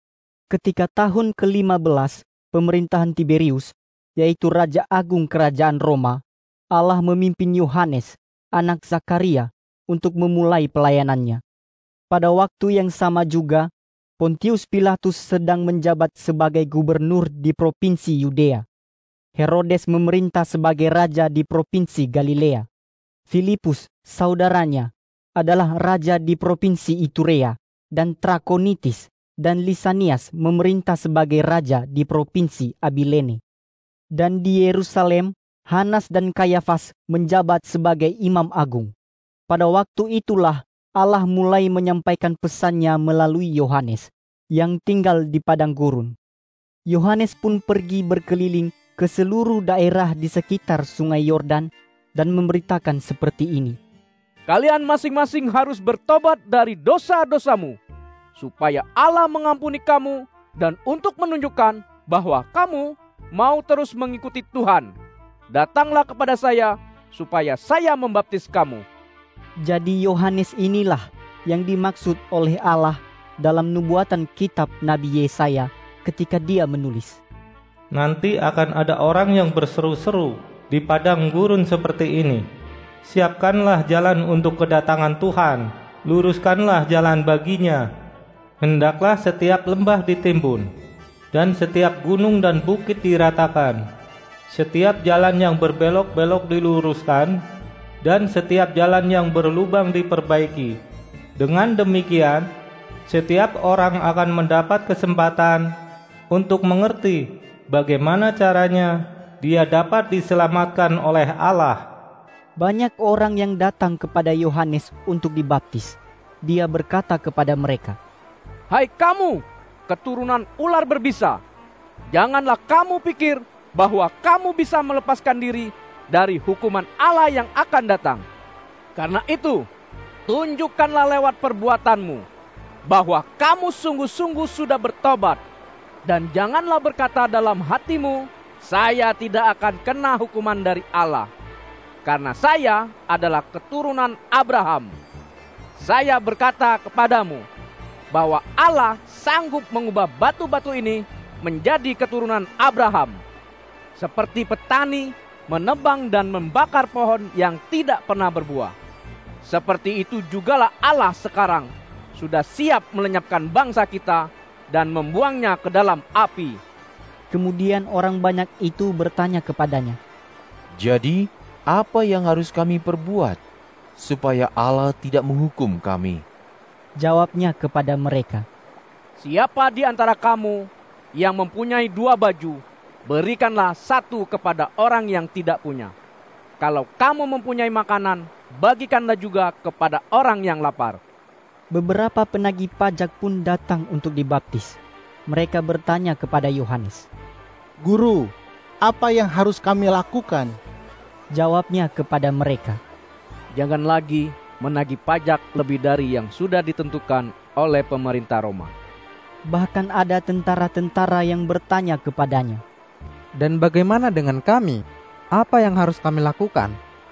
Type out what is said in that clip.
Ketika tahun ke-15 pemerintahan Tiberius, yaitu Raja Agung Kerajaan Roma, Allah memimpin Yohanes, anak Zakaria, untuk memulai pelayanannya. Pada waktu yang sama juga, Pontius Pilatus sedang menjabat sebagai gubernur di provinsi Yudea. Herodes memerintah sebagai raja di provinsi Galilea. Filipus, saudaranya, adalah raja di provinsi Iturea, dan Trakonitis dan Lisanias memerintah sebagai raja di provinsi Abilene. Dan di Yerusalem, Hanas dan Kayafas menjabat sebagai imam agung. Pada waktu itulah Allah mulai menyampaikan pesannya melalui Yohanes yang tinggal di padang gurun. Yohanes pun pergi berkeliling ke seluruh daerah di sekitar Sungai Yordan dan memberitakan seperti ini. Kalian masing-masing harus bertobat dari dosa-dosamu, supaya Allah mengampuni kamu dan untuk menunjukkan bahwa kamu mau terus mengikuti Tuhan. Datanglah kepada saya supaya saya membaptis kamu. Jadi Yohanes inilah yang dimaksud oleh Allah dalam nubuatan kitab Nabi Yesaya ketika dia menulis. Nanti akan ada orang yang berseru-seru di padang gurun seperti ini. Siapkanlah jalan untuk kedatangan Tuhan, luruskanlah jalan baginya. Hendaklah setiap lembah ditimbun, dan setiap gunung dan bukit diratakan. Setiap jalan yang berbelok-belok diluruskan, dan setiap jalan yang berlubang diperbaiki. Dengan demikian, setiap orang akan mendapat kesempatan untuk mengerti bagaimana caranya dia dapat diselamatkan oleh Allah. Banyak orang yang datang kepada Yohanes untuk dibaptis. Dia berkata kepada mereka, Hai kamu, keturunan ular berbisa, janganlah kamu pikir bahwa kamu bisa melepaskan diri dari hukuman Allah yang akan datang. Karena itu, tunjukkanlah lewat perbuatanmu bahwa kamu sungguh-sungguh sudah bertobat. Dan janganlah berkata dalam hatimu, saya tidak akan kena hukuman dari Allah. Karena saya adalah keturunan Abraham. Saya berkata kepadamu bahwa Allah sanggup mengubah batu-batu ini menjadi keturunan Abraham. Seperti petani menebang dan membakar pohon yang tidak pernah berbuah. Seperti itu jugalah Allah sekarang sudah siap melenyapkan bangsa kita dan membuangnya ke dalam api. Kemudian orang banyak itu bertanya kepadanya, Jadi, apa yang harus kami perbuat supaya Allah tidak menghukum kami? Jawabnya kepada mereka, Siapa di antara kamu yang mempunyai dua baju, berikanlah satu kepada orang yang tidak punya. Kalau kamu mempunyai makanan, bagikanlah juga kepada orang yang lapar. Beberapa penagih pajak pun datang untuk dibaptis. Mereka bertanya kepada Yohanes. Guru, apa yang harus kami lakukan? Jawabnya kepada mereka, Jangan lagi menagih pajak lebih dari yang sudah ditentukan oleh pemerintah Roma. bahkan ada tentara-tentara yang bertanya kepadanya. Dan bagaimana dengan kami? Apa yang harus kami lakukan?